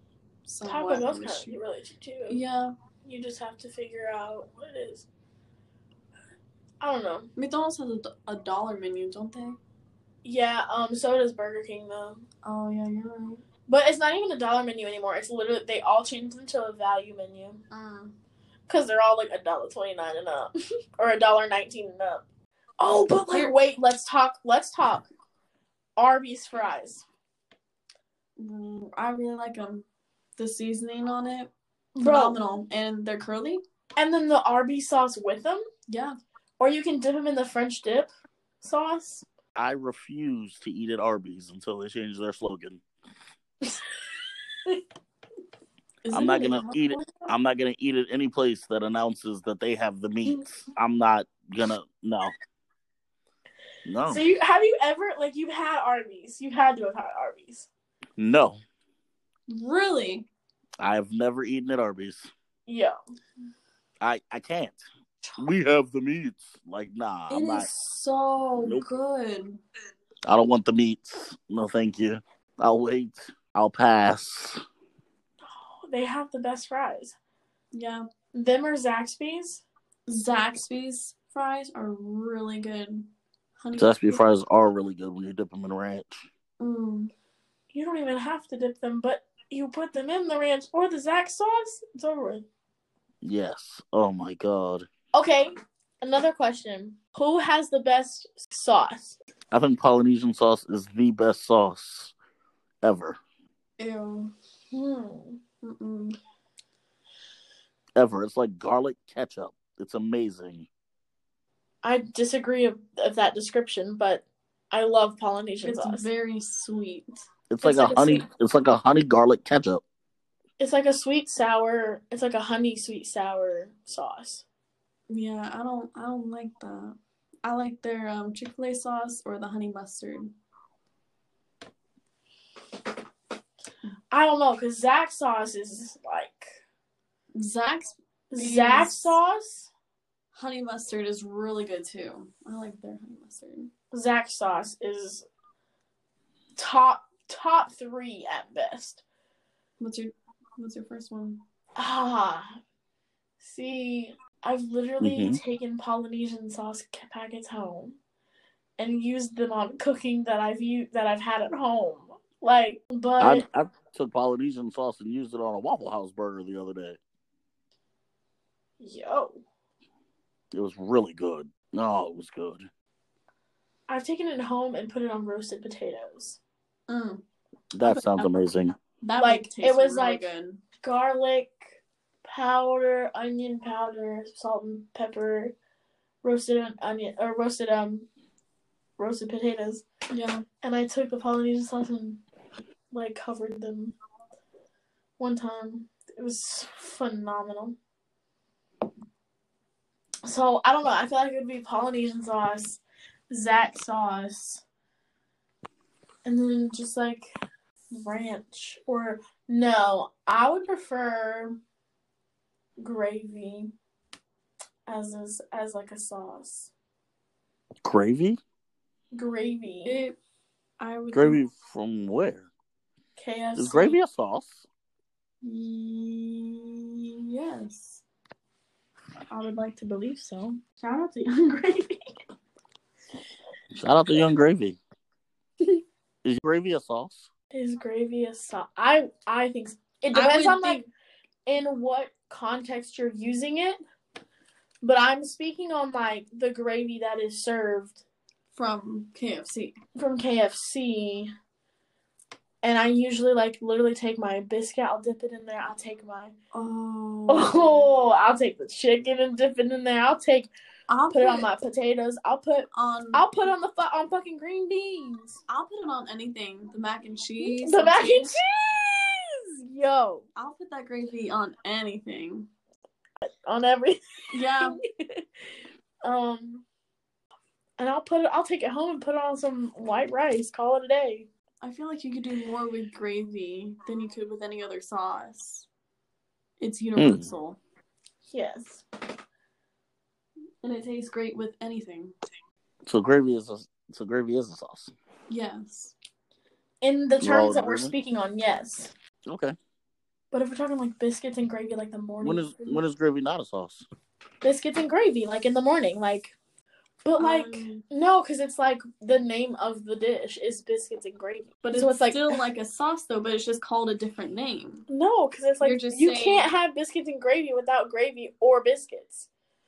somewhat Bell's on the kind of cheap. really cheap too. Oh, Yeah, You just have to figure out what it is. I don't know. McDonald's has a, do- a dollar menu, don't they? Yeah, um, so does Burger King though. Oh yeah, you're right. But it's not even a dollar menu anymore. It's literally they all changed them to a value menu Mm. because they're all like a dollar twenty nine and up or a dollar nineteen and up. Oh, but like wait, let's talk. Let's talk. Arby's fries, Mm, I really like them. The seasoning on it, bro, phenomenal, and they're curly. and then the Arby's sauce with them, Yeah, or you can dip them in the French dip sauce. I refuse to eat at Arby's until they change their slogan. I'm not gonna eat it. I'm not gonna eat at any place that announces that they have the meats. I'm not gonna no. No. Oh. So you have you ever like you've had Arby's? You had to have had Arby's. No. Really? I've never eaten at Arby's. Yo, I, I can't. We have the meats. Like, nah, It I'm is not so Nope. good. I don't want the meats. No thank you. I'll wait. I'll pass. they have the best fries. Yeah. Them or Zaxby's? Zaxby's fries are really good. Honey Zaxby fries are really good when you dip them in ranch. Mm. You don't even have to dip them, but you put them in the ranch or the Zax sauce. It's over with. Yes. Oh my god. Okay, another question: Who has the best sauce? I think Polynesian sauce is the best sauce ever. Ew. Hmm. Mm-mm. Ever. It's like garlic ketchup. It's amazing. I disagree of, of that description, but I love Polynesian It's sauce. very sweet. It's like It's a like a honey. sweet- It's like a honey garlic ketchup. it's like a sweet sour. It's like a honey sweet sour sauce. Yeah, I don't I don't like that. I like their um, Chick-fil-A sauce or the honey mustard. I don't know, cause Zax sauce is like Zax Yes. Zax sauce. honey mustard is really good too. I like their honey mustard. Zax sauce is top top three at best. What's your what's your first one? Ah, see, I've literally Mhm. taken Polynesian sauce ca- packets home and used them on cooking that I've u- that I've had at home. Like, but I, I took Polynesian sauce and used it on a Waffle House burger the other day. yo, It was really good. No, it was good. I've taken it home and put it on roasted potatoes, Mm. That sounds amazing. That Like, like it was really like- good. garlic powder, onion powder, salt and pepper, roasted on- onion or roasted um roasted potatoes, Yeah. and I took the Polynesian sauce and like covered them one time. It was phenomenal. So I don't know. I feel like it would be Polynesian sauce, Zach sauce, and then just like ranch or no, I would prefer gravy as is, as like a sauce. Gravy? Mm-hmm. Gravy, It, I would Gravy from where? KFC. Is gravy a sauce? Yes. I would like to believe so. Shout out to Young Gravy. Shout out to Young Gravy. Is gravy a sauce? Is gravy a sauce? I I think so. it I depends would on like think- in what context you're using it. But I'm speaking on like the gravy that is served from KFC. from KFC. And I usually like literally take my biscuit, I'll dip it in there, I'll take my Oh, oh, I'll take the chicken and dip it in there. I'll take I'll put it on my potatoes. I'll put on. I'll, I'll put on the fu- on fucking green beans. put it on anything. The mac and cheese. The mac and something. cheese. Yo, I'll put that gravy on anything. on every Yeah. um and I'll put it I'll take it home and put it on some white rice. Call it a day. I feel like you could do more with gravy than you could with any other sauce. It's Hmm. universal. Yes. And it tastes great with anything. So gravy is a so gravy is a sauce. Yes. In the terms Rolled that we're gravy? speaking on, yes. Okay. But if we're talking like biscuits and gravy, like the morning, When is food, when is gravy not a sauce? biscuits and gravy, like in the morning, like. But like Um, no, because it's like the name of the dish is biscuits and gravy. but So it's, it's like- still like a sauce though, but it's just called a different name. No, because it's like You're just you saying- can't have biscuits and gravy without gravy or biscuits.